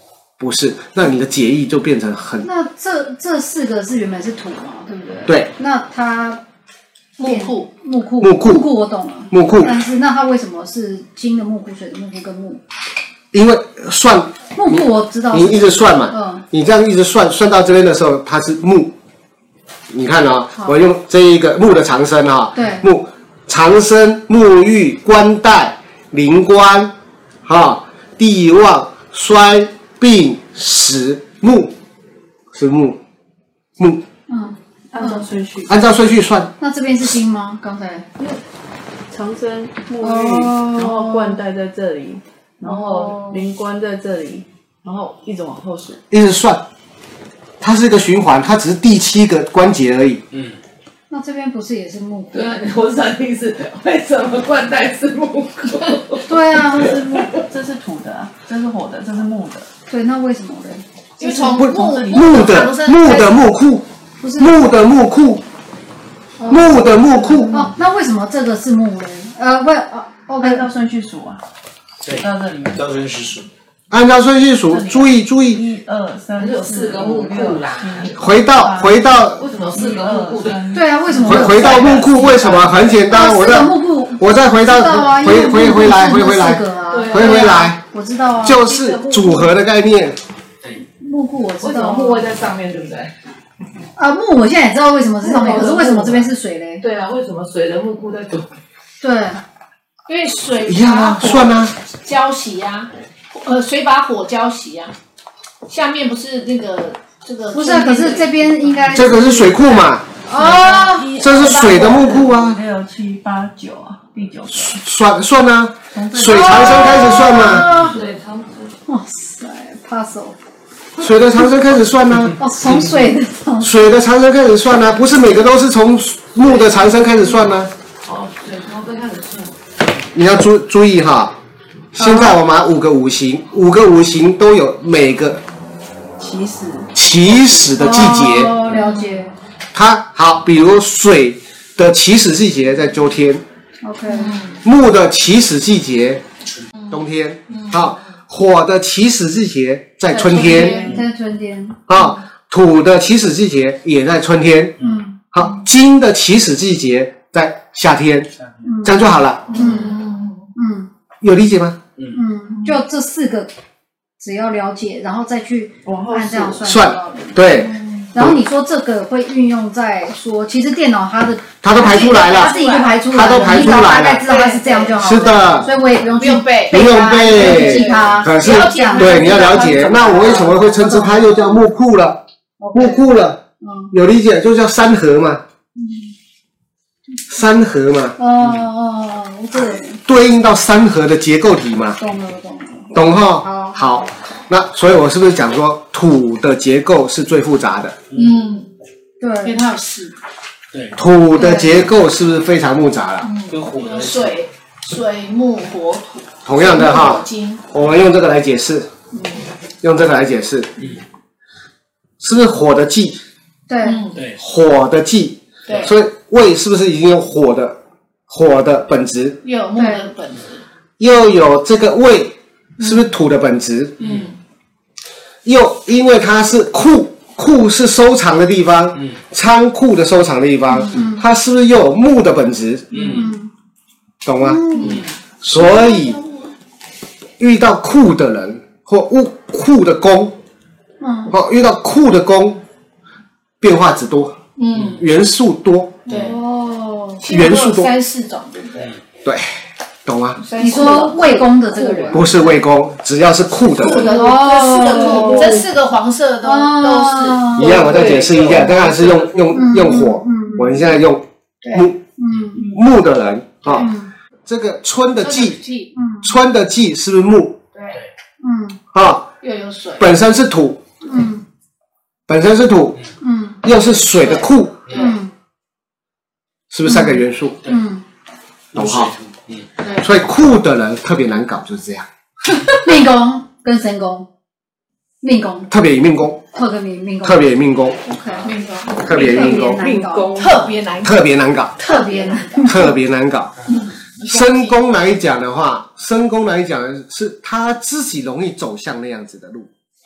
不是，那你的解意就变成很那这这四个是原本是土嘛，对不对？对那它木库木库木库木库我懂了，木库，但是那它为什么是金的木库、水的木库跟木因为算木库？我知道你一是直算嘛，嗯你这样一直算，算到这边的时候，它是木。你看啊、好我用这一个木的长生啊、对木长生、沐浴、冠带、灵官，哈、地旺、衰、病、死、木，是木，木，嗯，按照顺序，按照顺序算，那这边是金吗？刚才长生沐浴，哦然后冠带在这里，然哦后灵官在这里，然后一直往后数。一直算，它是一个循环，它只是第七个关节而已。嗯，那这边不是也是木库？对啊，我想听是为什么冠带是木狗？对啊，这是木，这是土的啊，这是火的，这是木的。对，那为什么嘞？因为从不木木的长生木的木库，不是木的木库，木的木库，哦，那为什么这个是木嘞？呃，不，哦按，OK，照顺序数啊，数对，到这里，招生实数，按照顺序数，注意注意，一二三，有四个木六库啦七回到啊回到为什么有四个木一二狗？三对啊，为什么回回到木库，为什么？很简单，我四个再木库？我再回知道到啊因回回为回来木回库回是来四个啊对啊回回来，我知道啊，就是组合的概念。木库我为知什道么啊木位在上面，对不对？啊，木我现在也知道为什么是上面，可是为什么这边是水嘞？对啊，为什么水的木库在左？对，因为水一样把啊，火算啊，浇熄啊，呃，水把火浇熄啊。下面不是那个这个不是啊，可是这边应该这个是水库嘛，哦，这是水的木库啊，六七八九啊，第九个算算啊，从这里水长生开始算嘛，哦对，他们哇塞，puzzle 水的长生开始算啊，哦，从水的从水的长生开始算啊，不是每个都是从木的长生开始算啊，哦，对，他们开始算。你要注注意哈。现在我们把五个五行，五个五行都有每个起始起始的季节。哦，了解它好，比如水的起始季节在秋天， ，OK，木的起始季节冬天，好，火的起始季节嗯在春天，在春天，啊，土的起始季节也在春天，嗯好，金的起始季节在夏天，这样就好了，嗯嗯有理解吗？嗯，就这四个只要了解，然后再去往后按这样数，算就算好了。对，然后你说这个会运用在说，其实电脑它的它都排出来它了，自己就排出来了，它都排出来了你大概知道它是这样就好了。是的所以我也不用不去用背不用背背记。它，可是了解嘛对，你要了解，嗯那我为什么会称之它又叫木库了？木库了。嗯，有理解，就叫山河嘛，山河嘛，哦哦，哦这个对应到山河的结构体嘛，懂了，我懂了。懂哈好？好，那所以我是不是讲说土的结构是最复杂的？嗯，因为对，它有湿，对，土的结构是不是非常复杂了？跟火的有水、水木火土，同样的水木哈火，金，我们用这个来解释，用这个来解释，是不是火的忌？对，嗯，对火的忌，对，所以胃是不是已经有火的火的本质，又有木的本质，又有这个胃是不是土的本质？嗯，又因为它是库，库是收藏的地方，嗯仓库的收藏的地方，嗯它是不是又有木的本质？嗯懂吗？所以遇到酷的人或物酷的工，嗯，哦，遇到酷的工，变化子多，嗯，元素多，对，哦，其实我元素有多三四种，对不对？对，懂吗？三你四种说魏公的这个人，不是魏公，只要是酷的这人，哦这四个黄色都都是哦一样，我再解释一下，对当然是用用嗯用火嗯嗯，我们现在用木嗯木的人啊，嗯这个春的季，季，嗯春的季是不是木对，嗯啊？又有水，本身是土，嗯本身是土，嗯又是水的库，嗯是不是三个元素？嗯，懂哈？嗯，所以酷的人特别难搞，就是这样，命宫跟神宫，命宫特别以命宫，特别命命宫特别以命宫， OK，命宫特别以命宫，难命搞，宫特别难搞，特别难搞，特别难搞，特别难搞。身宫来讲的话，身宫来讲是他自己容易走向那样子的路，